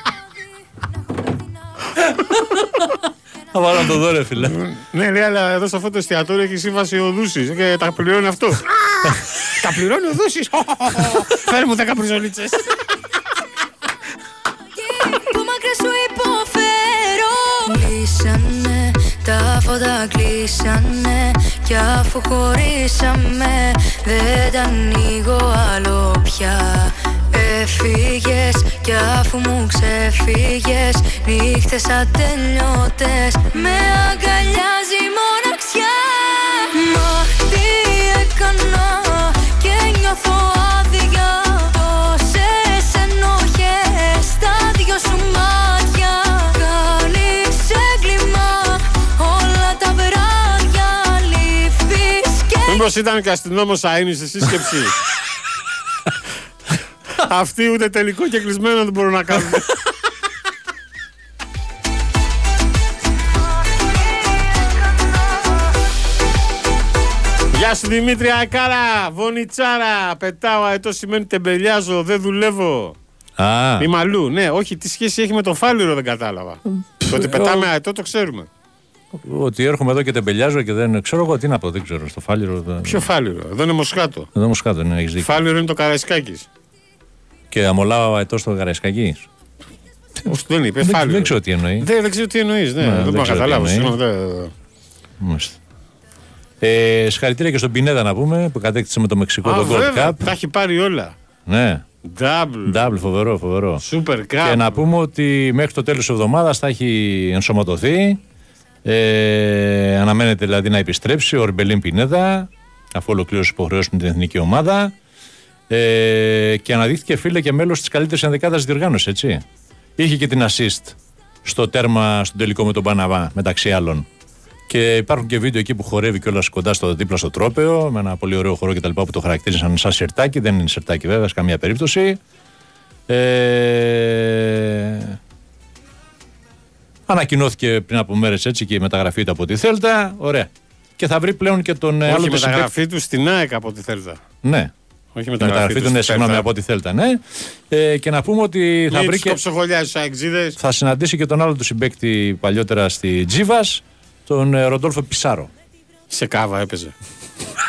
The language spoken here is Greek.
Θα βάλω να το δω, ρε φίλε. ναι, λέει, αλλά εδώ σε αυτό το εστιατόριο έχει σύμβαση ο Δούσης και τα πληρώνει αυτό. τα πληρώνει ο Δούσης. Φέρε μου 10 μπριζολίτσε. Που μακριά σου υποφέρω Κλείσανε, τα φώτα κλείσανε Κι αφού χωρίσαμε Δεν τα ανοίγω άλλο πια Έφυγες κι αφού μου ξεφύγες Νύχτες ατελειώτες Με αγκαλιάζει η μοναξιά. Μα τι έκανα και νιώθω άδεια. Τόσες ενοχές στα δυο σου μάτια. Κάνεις έγκλημα όλα τα βράδια. Λείπεις και Μήπως ήταν και αστυνόμος Αίνη στη σύσκεψη. Αυτοί ούτε τελικό και κλεισμένο δεν μπορούν να κάνουν. Γεια σου Δημήτρη Ακάρα, Βονιτσάρα, πετάω αετό σημαίνει τεμπελιάζω, δεν δουλεύω. Α, Μη μαλλού, ναι, όχι, τι σχέση έχει με το φάληρο δεν κατάλαβα. Το ότι πετάμε αετό το ξέρουμε. ότι έρχομαι εδώ και τεμπελιάζω και δεν ξέρω εγώ τι να πω, δεν ξέρω. Στο φάληρο. δεν- Ποιο φάληρο, εδώ είναι Μοσχάτο. Εδώ όμω κάτω, ναι, έχεις δίκιο. Φάληρο είναι το Καραϊσκάκης. Και αμολάω αετό στο Γαραϊσκακή. Όχι, δεν είπε, Δεν, φάληρο. δεν ξέρω τι εννοεί. Δεν, δεν ξέρω τι εννοείς. Ναι, Ναι, δεν δεν μπορώ να ξέρω τι καταλάβω. εννοεί. Συγγνώμη, δεν- Μάλιστα. Ε, συγχαρητήρια και στον Πινέδα να πούμε που κατέκτησε με το Μεξικό Α, το Gold βέβαια, Cup. τα έχει πάρει όλα. Ναι, Double. double, φοβερό, φοβερό. Super Cup. Και να πούμε ότι μέχρι το τέλος της εβδομάδας θα έχει ενσωματωθεί. Ε, αναμένεται δηλαδή να επιστρέψει ο Ορμπελίν Πινέδα, αφού ολοκλήρωσε υποχρεώσεις με την εθνική ομάδα. Ε, και αναδείχθηκε φίλε και μέλος της καλύτερης ενδεκάδας διοργάνωσης, έτσι. Είχε και την assist στο τέρμα, στον τελικό με τον Παναβά, μεταξύ άλλων. Και υπάρχουν και βίντεο εκεί που χορεύει κιόλας κοντά στο δίπλα στο τρόπεο, με ένα πολύ ωραίο χορό κτλ. που το χαρακτήρισαν σαν σερτάκι. Δεν είναι σερτάκι βέβαια, σε καμία περίπτωση. Ε, ανακοινώθηκε πριν από μέρες έτσι και η μεταγραφή του από τη Θέλτα. Ωραία. Και θα βρει πλέον και τον ε, Όχι, άλλο η της συμπαίκτη- μεταγραφή του στην ΑΕΚ από τη Θέλτα. Ναι. Όχι μεταγραφή τους, ναι, συγγνώμη από ό,τι θέλετε, ναι. Ε, και να πούμε ότι θα Μην βρει τους και, κοψοχολιάζεις τους αεξίδες. θα συναντήσει και τον άλλο του συμπέκτη παλιότερα στη Τζίβας, τον ε, Ροντόλφο Πισάρο. Σε κάβα έπαιζε.